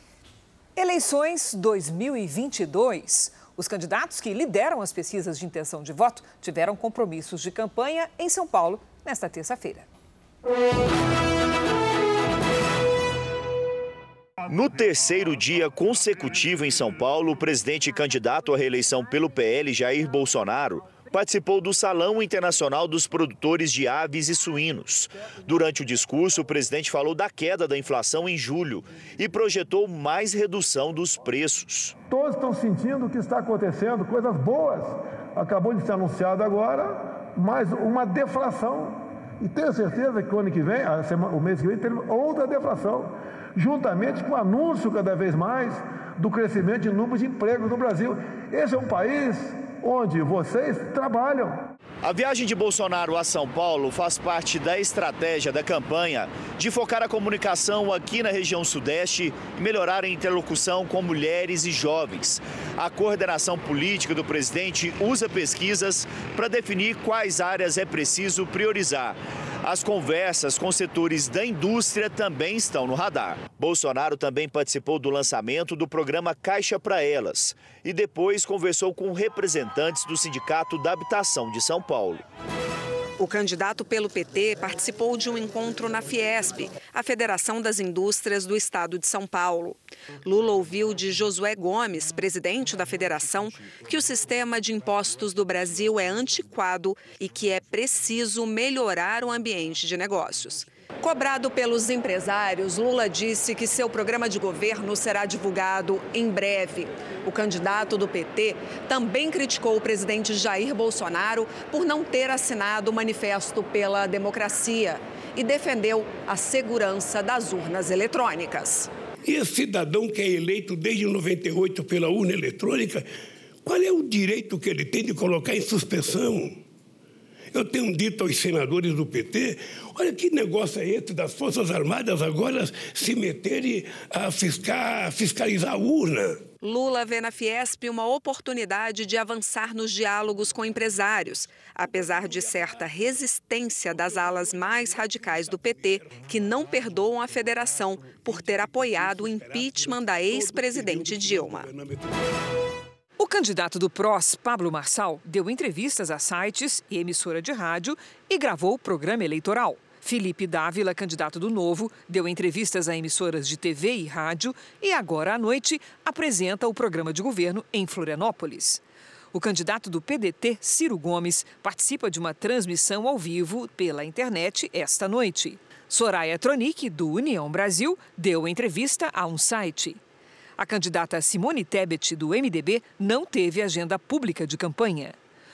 Eleições 2022. Os candidatos que lideram as pesquisas de intenção de voto tiveram compromissos de campanha em São Paulo nesta terça-feira. No terceiro dia consecutivo em São Paulo, o presidente candidato à reeleição pelo PL, Jair Bolsonaro, participou do Salão Internacional dos Produtores de Aves e Suínos. Durante o discurso, o presidente falou da queda da inflação em julho e projetou mais redução dos preços. Todos estão sentindo o que está acontecendo, coisas boas. Acabou de ser anunciado agora mais uma deflação. E tenho certeza que o ano que vem, o mês que vem, teremos outra deflação juntamente com o anúncio cada vez mais do crescimento de número de empregos no Brasil. Esse é um país onde vocês trabalham. A viagem de Bolsonaro a São Paulo faz parte da estratégia da campanha de focar a comunicação aqui na região Sudeste e melhorar a interlocução com mulheres e jovens. A coordenação política do presidente usa pesquisas para definir quais áreas é preciso priorizar. As conversas com setores da indústria também estão no radar. Bolsonaro também participou do lançamento do programa Caixa para Elas e depois conversou com representantes do Sindicato da Habitação de São Paulo. O candidato pelo PT participou de um encontro na Fiesp, a Federação das Indústrias do Estado de São Paulo. Lula ouviu de Josué Gomes, presidente da federação, que o sistema de impostos do Brasil é antiquado e que é preciso melhorar o ambiente de negócios. Cobrado pelos empresários, Lula disse que seu programa de governo será divulgado em breve. O candidato do PT também criticou o presidente Jair Bolsonaro por não ter assinado o Manifesto pela Democracia e defendeu a segurança das urnas eletrônicas. E esse cidadão que é eleito desde 98 pela urna eletrônica, qual é o direito que ele tem de colocar em suspensão? Eu tenho dito aos senadores do PT: olha que negócio é esse das Forças Armadas agora se meterem a fiscar, fiscalizar a urna. Lula vê na Fiesp uma oportunidade de avançar nos diálogos com empresários, apesar de certa resistência das alas mais radicais do PT, que não perdoam a federação por ter apoiado o impeachment da ex-presidente Dilma. O candidato do PROS, Pablo Marçal, deu entrevistas a sites e emissora de rádio e gravou o programa eleitoral. Felipe Dávila, candidato do Novo, deu entrevistas a emissoras de TV e rádio e agora à noite apresenta o programa de governo em Florianópolis. O candidato do PDT, Ciro Gomes, participa de uma transmissão ao vivo pela internet esta noite. Soraya Tronic, do União Brasil, deu entrevista a um site. A candidata Simone Tebet, do MDB, não teve agenda pública de campanha.